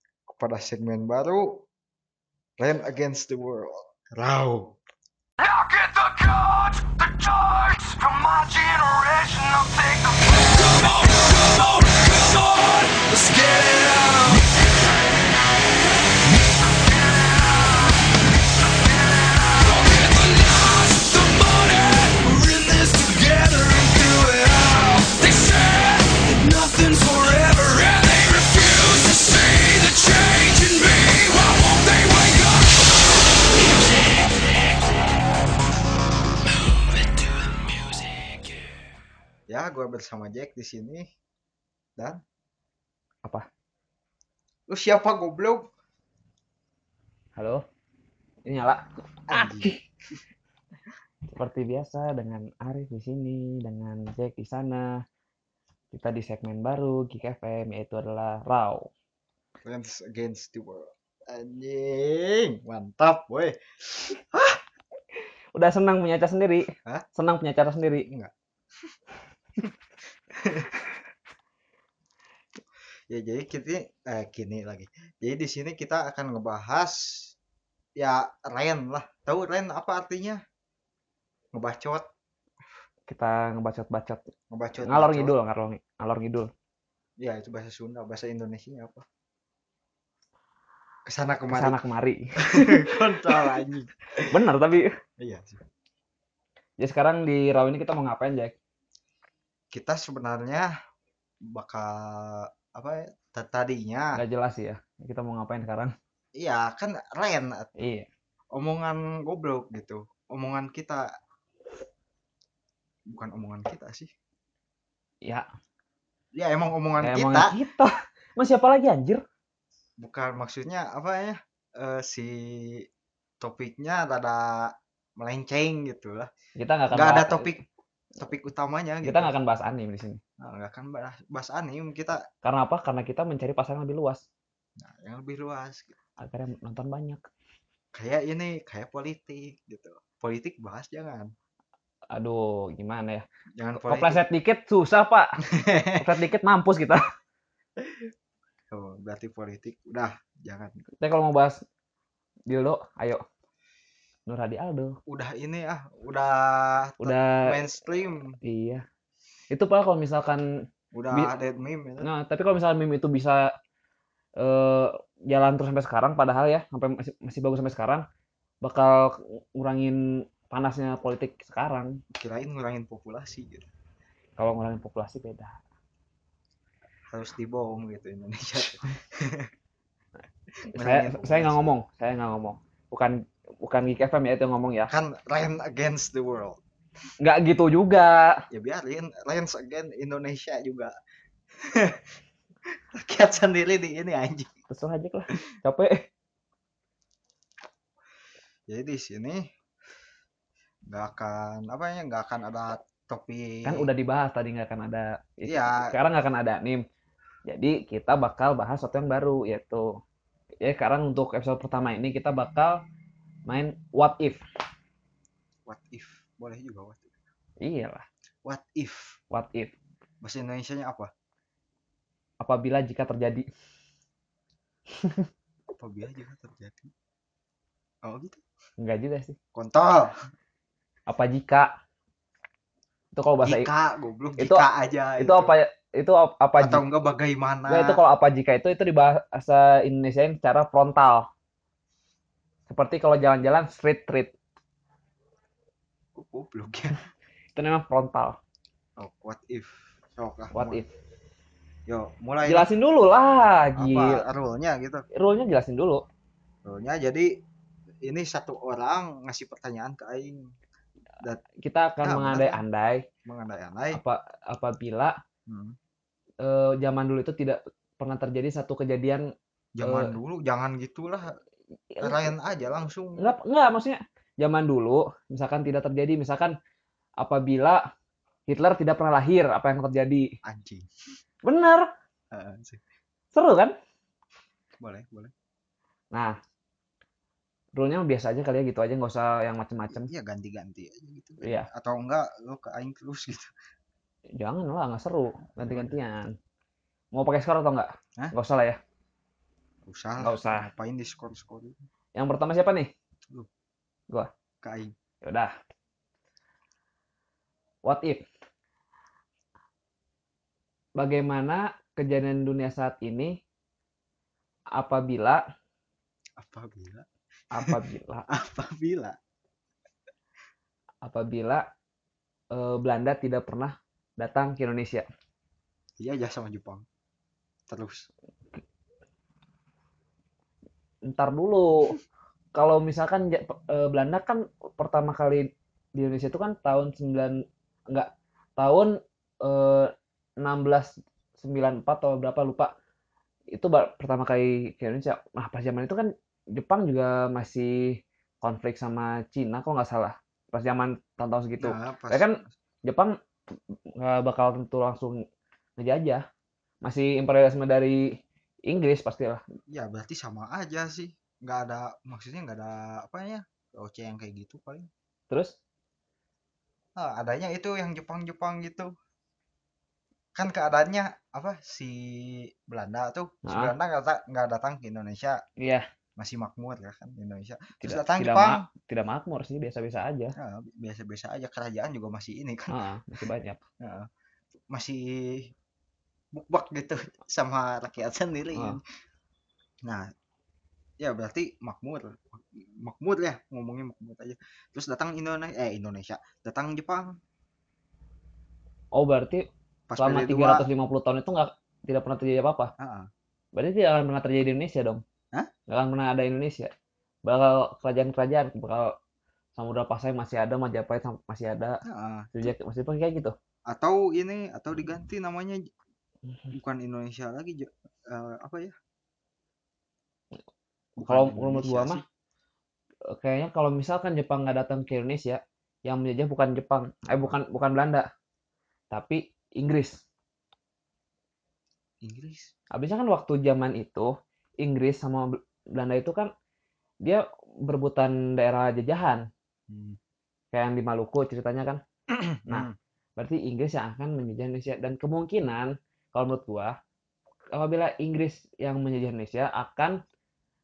kepada segmen baru Land Against the World. Raw. Look at the cards, gue bersama Jack di sini dan Apa? lu siapa goblok? Halo? Ini nyala. Seperti biasa dengan Arif di sini, dengan Jack di sana. Kita di segmen baru Geek FM yaitu adalah Raw. Land Against the World. Anjing, mantap, boy. Udah senang punya cara sendiri. Hah? Senang punya cara sendiri. Enggak. Ya, jadi kita eh kini lagi. Jadi di sini kita akan ngebahas ya Ren lah. Tahu Ren apa artinya? Ngebacot, Kita ngebacot-bacot. ngebacot. Ngalor bacot. ngidul, ngalor, ngalor ngidul. Ya, itu bahasa Sunda, bahasa Indonesia apa? Ke sana kemari. Ke sana kemari. Kontol anjing. Bener tapi. Iya sih. Jadi sekarang di Raw ini kita mau ngapain Jack? Kita sebenarnya bakal apa ya? ta- Tadinya Gak jelas ya. Kita mau ngapain sekarang? iya kan Ren Iya. omongan goblok gitu. Omongan kita bukan omongan kita sih. Ya, Ya emang omongan kayak kita, emang kita. Mas siapa lagi anjir? bukan maksudnya apa ya? eh, si topiknya rada melenceng gitu lah. Kita nggak Nggak ada topik topik utamanya gitu. Kita nggak akan bahas anime di sini. Nah, nggak akan bahas, bahas anime kita Karena apa? Karena kita mencari pasangan lebih luas. nah, yang lebih luas. gitu. Akhirnya nonton banyak. Kayak ini, kayak politik gitu. Politik bahas jangan. Aduh, gimana ya? Jangan politik. Kepleset dikit susah, Pak. Kepleset dikit mampus kita. Oh, berarti politik udah jangan. Tapi kalau mau bahas dildo, ayo. Nur Hadi Aldo. Udah ini ah, udah Udah mainstream, iya. Itu Pak kalau misalkan udah dead meme itu. nah, tapi kalau misalkan meme itu bisa eh jalan terus sampai sekarang padahal ya, sampai masih masih bagus sampai sekarang bakal ngurangin panasnya politik sekarang. Kirain ngurangin populasi gitu. Kalau ngurangin populasi beda. Harus dibom gitu Indonesia. saya saya nggak ngomong saya nggak ngomong bukan bukan Geek FM ya itu yang ngomong ya Kan Ren against the world. nggak gitu juga Ya biarin Ren against Indonesia juga. Rakyat sendiri di ini anjing. terserah aja lah capek Jadi di sini nggak akan apa ya nggak akan ada topik. kan udah dibahas tadi nggak akan ada. Iya. sekarang nggak akan ada nim jadi kita bakal bahas sesuatu yang baru yaitu ya sekarang untuk episode pertama ini kita bakal main what if What if? Boleh juga what if. iyalah What if? what if Bahasa Indonesianya apa? apabila jika terjadi Apabila juga terjadi. Oh gitu. enggak juga sih Kontol. apa jika itu kalau bahasa Jika goblok itu- jika aja itu apa ya itu ap- apa atau jika enggak bagaimana? Nggak, itu kalau apa jika itu itu di bahasa Indonesia secara frontal. Seperti kalau jalan-jalan street treat Oh, goblok ya. itu namanya frontal. Oh, what if? Sok ah, What if? Yo, mulai Jelasin dulu lah, apa rule-nya gitu. Rule-nya jelasin dulu. Rule-nya jadi ini satu orang ngasih pertanyaan ke aing Kita akan Nah, mengandai-andai mengandai-andai. apa apabila Hmm. eh, zaman dulu itu tidak pernah terjadi satu kejadian Zaman Eh, dulu jangan gitulah. Lain aja langsung. enggak enggak maksudnya zaman dulu misalkan tidak terjadi misalkan apabila Hitler tidak pernah lahir apa yang terjadi Anjing. bener Heeh, sih. seru kan boleh, boleh. Nah, rule-nya biasa aja kali ya gitu aja nggak usah yang macem-macem. Iya ganti-ganti aja gitu. Iya. Atau enggak lu ke aing terus gitu. Jangan lah, nggak seru. Ganti-gantian. Mau pakai skor atau enggak? Hah? Nggak usah lah ya. Usah Nggak usah. Ngapain di skor skor Yang pertama siapa nih? kain Yaudah. What if? Bagaimana kejadian dunia saat ini apabila apabila apabila apabila apabila eh, Belanda tidak pernah datang ke Indonesia? iya aja sama Jepang terus Ntar dulu. Kalau misalkan eh, Belanda kan pertama kali di Indonesia itu kan tahun 9 enggak tahun eh, 1694 atau berapa lupa. Itu pertama kali ke Indonesia. Nah, pas zaman itu kan Jepang juga masih konflik sama Cina kalau nggak salah. Pas zaman tahun-tahun segitu. nah, pas, Ya kan Jepang nggak bakal tentu langsung ngejajah. Masih imperialisme dari Inggris pastilah. ya berarti sama aja sih. Nggak ada maksudnya nggak ada apa ya OC yang kayak gitu paling. Terus? Ah, adanya itu yang Jepang-Jepang gitu. Kan keadaannya apa si Belanda tuh. Si Ah. Belanda nggak nggak datang ke Indonesia. Iya. Masih makmur ya kan Indonesia. Terus tidak datang tidak Jepang. ma- tidak makmur sih biasa-biasa aja. Ah, biasa-biasa aja. Kerajaan juga masih ini kan. Ah, masih banyak. Ah, masih bukbak gitu sama rakyat sendiri Ah. kan. nah ya berarti makmur makmur ya ngomongnya makmur aja terus datang Indonesia eh Indonesia datang Jepang Oh, berarti pas selama periode dua 350 tahun itu nggak tidak pernah terjadi apa-apa. Ah, Berarti tidak akan pernah terjadi di Indonesia dong. Hah? Nggak akan pernah ada Indonesia. Bakal kerajaan-kerajaan, bakal Samudra Pasai masih ada, Majapahit masih ada, ah. Sriwijaya masih pakai kayak gitu. atau ini atau diganti namanya bukan Indonesia lagi eh, apa ya Bukan Kalau menurut gua mah eh, kayaknya kalau misalkan Jepang nggak datang ke Indonesia, yang menjajah bukan Jepang, eh bukan bukan Belanda, tapi Inggris. Inggris Habisnya kan waktu zaman itu Inggris sama Bel- Belanda itu kan dia berebutan daerah jajahan Hmm. kayak yang di Maluku ceritanya kan. Nah, Hmm. berarti Inggris yang akan menjajah Indonesia dan kemungkinan kalau menurut gua apabila Inggris yang menjajah Indonesia akan